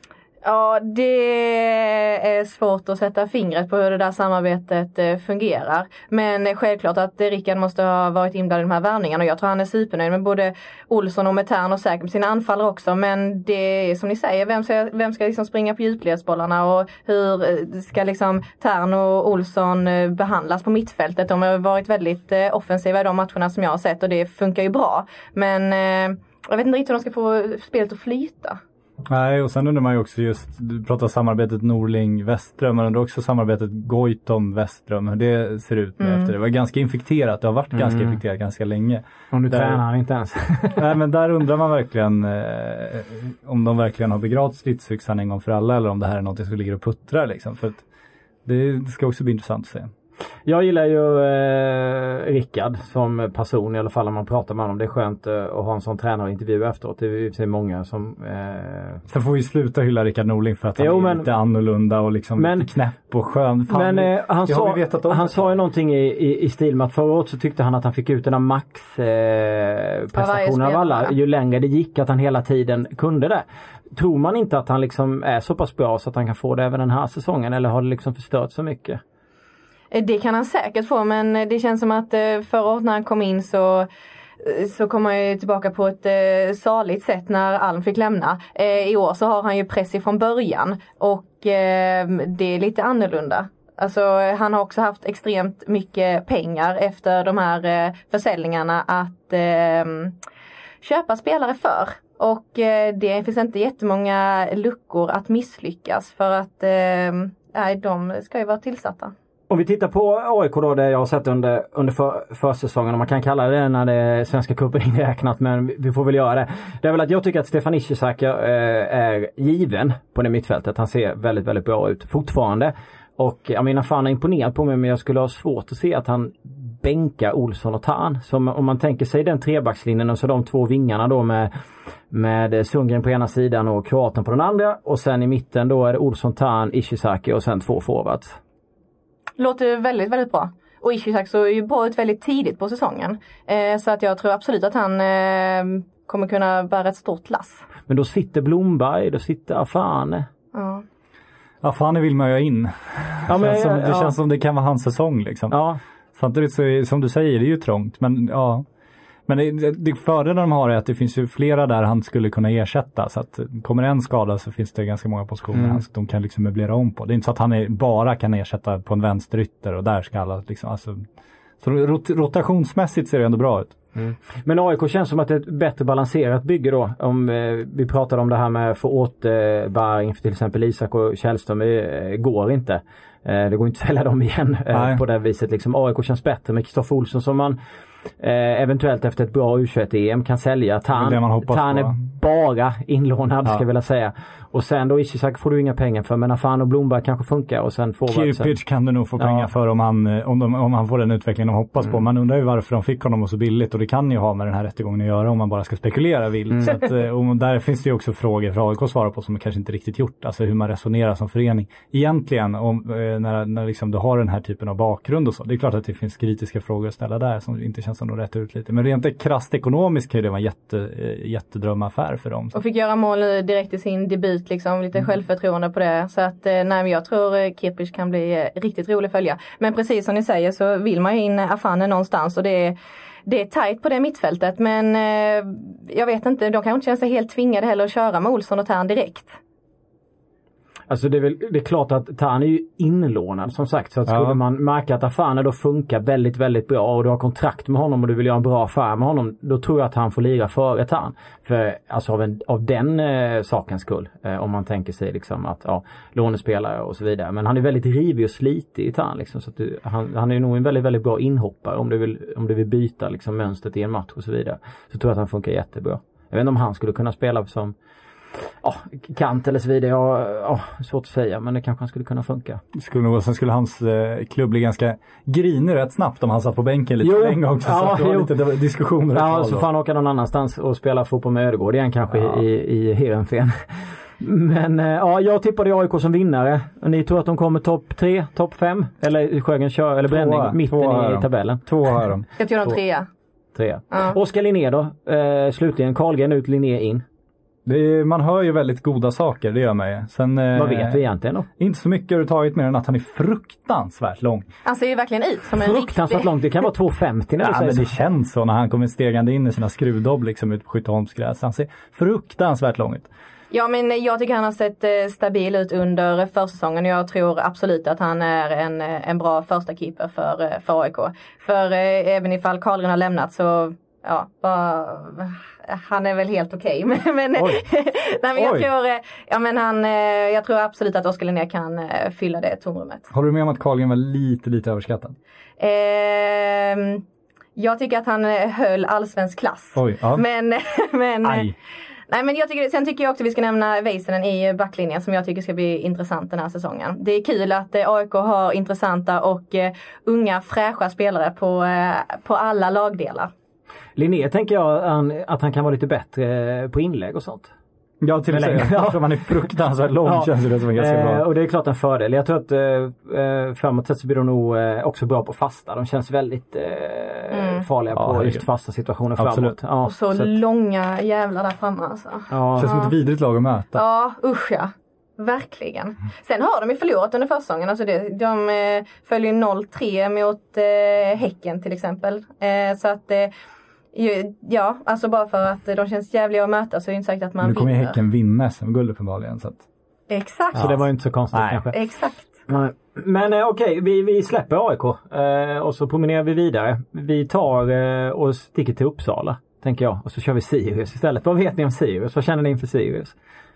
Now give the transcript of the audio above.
Ja, det är svårt att sätta fingret på hur det där samarbetet eh, fungerar. Men självklart att Rickard måste ha varit inblandad i de här värvningarna och jag tror han är supernöjd med både Olsson och Metern och säkert med sina anfallare också. Men det är som ni säger, vem ska, vem ska liksom springa på djupledsbollarna och hur eh, ska liksom Tern och Olsson eh, behandlas på mittfältet? De har varit väldigt offensiva i de matcherna som jag har sett och det funkar ju bra. Men jag vet inte riktigt hur de ska få spelet att flyta. Nej, och sen undrar man ju också just, du pratar samarbetet Norling-Westström, man undrar också samarbetet Goitom-Westström, hur det ser ut nu Mm. efter. Det var ganska infekterat, det har varit ganska Mm. infekterat ganska länge. Och nu Där- tränar han inte ens. Nej men där undrar man verkligen eh, om de verkligen har begravt stridsyxan en gång för alla eller om det här är något som ligger och puttrar liksom. För att det ska också bli intressant att se. Jag gillar ju eh, Rickard som person i alla fall när man pratar med honom. Det är skönt eh, att ha en sån tränarintervju efteråt. Det är ju sig många som eh, Sen får vi sluta hylla Rickard Norling för att han Jo, är men- lite annorlunda och liksom Men- lite knäpp och skön. Fan, Men eh, han, sa, han sa ju någonting i, i, i stil med att förra året så tyckte han att han fick ut den här max eh, prestationen av alla ju längre det gick. Att han hela tiden kunde det. Tror man inte att han liksom är så pass bra så att han kan få det även den här säsongen eller har det liksom förstört så mycket? Eh, det kan han säkert få men eh, det känns som att eh, förra året när han kom in så så kom han ju tillbaka på ett eh, saligt sätt när Alm fick lämna. Eh, I år så har han ju press ifrån början och eh, det är lite annorlunda. Alltså han har också haft extremt mycket pengar efter de här eh, försäljningarna att eh, köpa spelare för. Och eh, det finns inte jättemånga luckor att misslyckas för att eh, de ska ju vara tillsatta. Om vi tittar på AIK då, det jag har sett under, under för, försäsongen, om man kan kalla det när det är Svenska cupen inräknat, men vi får väl göra det. Det är väl att jag tycker att Stefan Ishizaki eh, är given på det mittfältet. Han ser väldigt, väldigt bra ut fortfarande. Och jag menar, fan har imponerat på mig, men jag skulle ha svårt att se att han bänkar Olsson och Tan. Så om- man tänker sig den trebackslinjen och så de två vingarna då med, med Sundgren på ena sidan och Kroaten på den andra. Och sen i mitten då är det Olsson, Tan, Ishizaki och sen två forwards. Låter väldigt, väldigt bra. Och Ishizak såg ju bra ut väldigt tidigt på säsongen. Eh, så att jag tror absolut att han eh, kommer kunna bära ett stort lass. Men då sitter Blomberg, då sitter Afane. Ja. Fan vill man ju ha in. Ja, men, känns som, det ja. känns som det kan vara hans säsong liksom. Ja, Samtidigt så är, som du säger, det är ju trångt. Men ja. Men det, det, fördelen de har är att det finns ju flera där han skulle kunna ersätta. Så att kommer en skada så finns det ganska många positioner Mm. han, de kan liksom möblera om på. Det är inte så att han är, bara kan ersätta på en vänsterytter och där ska alla liksom, alltså. Så rot, rotationsmässigt ser det ändå bra ut. Men AIK känns som att det är ett bättre balanserat bygge då. Om eh, vi pratade om det här med få återbäring för till exempel Isak och Källström. Det går inte. Eh, det går inte att sälja dem igen eh, på det viset. Liksom. AIK känns bättre med Kristoffer Olsson som man eh, eventuellt efter ett bra U21-EM kan sälja. Tan, Tan är bara inlånad Ja. ska jag vilja säga. Och sen då Ishizak får du inga pengar för men Afan och Blomberg kanske funkar och sen forwardsen. Cupid kan du nog få Ja. pengar för om han, eh, om, de, om han får den utveckling de hoppas Mm. på. Man undrar ju varför de fick honom så billigt och det kan ju ha med den här rättegången att göra om man bara ska spekulera vilt. Mm. Så att, eh, och där finns det ju också frågor för AIK att svara på som kanske inte riktigt gjort. Alltså hur man resonerar som förening. Egentligen om, eh, när, när liksom du har den här typen av bakgrund och så. Det är klart att det finns kritiska frågor att ställa där som inte känns som de rätt ut lite. Men rent krasst ekonomiskt kan ju det vara en jätte, jättedrömaffär för dem. Och fick göra mål direkt i sin debut liksom. Lite Mm. självförtroende på det. Så att eh, nej men jag tror eh, Kirpich kan bli eh, riktigt rolig att följa. Men precis som ni säger så vill man ju in Afane någonstans och det är det är tajt på det mittfältet men jag vet inte, de kanske inte känner sig helt tvingade heller att köra med Olsson och Tern direkt. Alltså det är, väl, det är klart att Tan är ju inlånad som sagt. Så att Ja. skulle man märka att Afane då funkar väldigt, väldigt bra och du har kontrakt med honom och du vill göra en bra affär med honom. Då tror jag att han får lira före Tan. För alltså av, en, av den eh, sakens skull. Eh, om man tänker sig liksom att ja, lånespelare och så vidare. Men han är väldigt rivig och slitig i Tan liksom. Så att du, han, han är nog en väldigt, väldigt bra inhoppare om du vill, om du vill byta liksom mönstret i en match och så vidare. Så tror jag att han funkar jättebra. Jag vet inte om han skulle kunna spela som ja, kant eller så vidare. Ja, ja, svårt att säga men det kanske han skulle kunna funka. Skulle nog, sen skulle hans eh, klubb bli ganska grinig rätt snabbt om han satt på bänken lite Jo, för en gång. Så, ja, så att det var lite diskussioner. Ja, så får han åka någon annanstans och spela fotboll med Ödegård igen kanske Ja. i, i Heerenveen. Men eh, ja, jag tippade AIK som vinnare. Ni tror att de kommer topp tre, topp fem? Eller Sjögren kör, eller Bränning, Tvåa, mitten tvåa i tabellen? Två har de. Jag tror de trea. Trea. Ja. Oskar Linné då? Eh, slutligen, Karlgren ut, Linné in. Det är, man hör ju väldigt goda saker, det gör man ju. Sen, eh, Vad vet vi egentligen då? Inte så mycket överhuvudtaget mer än att han är fruktansvärt lång. Han ser ju verkligen ut som en Fruktansvärt riktig... långt, det kan vara 2,50 när Ja, vi säger men det så. känns så när han kommer stegande in i sina skruvdobb liksom ut på Skytteholmsgräs. Han ser fruktansvärt lång ut. Ja men jag tycker han har sett eh, stabil ut under försäsongen. Jag tror absolut att han är en, en bra första keeper för, eh, för AIK. För eh, även ifall Karlgren har lämnat så ja, bara, han är väl helt okej. men men, Oj. nej, men jag, Oj. tror, eh, ja, men han, eh, jag tror absolut att Oskar Linnér kan eh, fylla det tomrummet. Håller du med om att Carlgren var lite, lite överskattad? Ehm, jag tycker att han eh, höll allsvensk klass. Oj, ja. Men, men Aj. Nej men jag tycker, sen tycker jag också vi ska nämna Väisänen i backlinjen som jag tycker ska bli intressant den här säsongen. Det är kul att eh, AIK har intressanta och eh, unga fräscha spelare på, eh, på alla lagdelar. Linné tänker jag han, att han kan vara lite bättre på inlägg och sånt. Ja, till och Men med. längre. Jag tror man är fruktansvärt lång Ja. känns det som en ganska Eh, bra. och det är klart en fördel. Jag tror att eh, eh, framåt sett så blir de nog eh, också bra på fasta. De känns väldigt eh, Mm. farliga Ja, på herregud. just fasta situationer Absolut. framåt. Ja, Och så, så långa jävlar där framme alltså. ja. Känns som ett vidrigt lag att möta. Ja usch ja. Verkligen. Sen har de ju förlorat under försäsongen. Alltså det, de eh, följer 0-3 mot eh, Häcken till exempel. Så att ja, alltså bara för att de känns jävliga att möta så är det inte säkert att man nu kommer ju vinner. Häcken vinna SM-guld uppenbarligen. Så att, Exakt. Så det var ju inte så konstigt Nej. kanske. Exakt. Nej. Men eh, okej, vi, vi släpper AIK eh, och så promenerar vi vidare. Vi tar eh, och sticker till Uppsala, tänker jag. Och så kör vi Sirius istället. Vad vet ni om Sirius? Vad känner ni inför Sirius?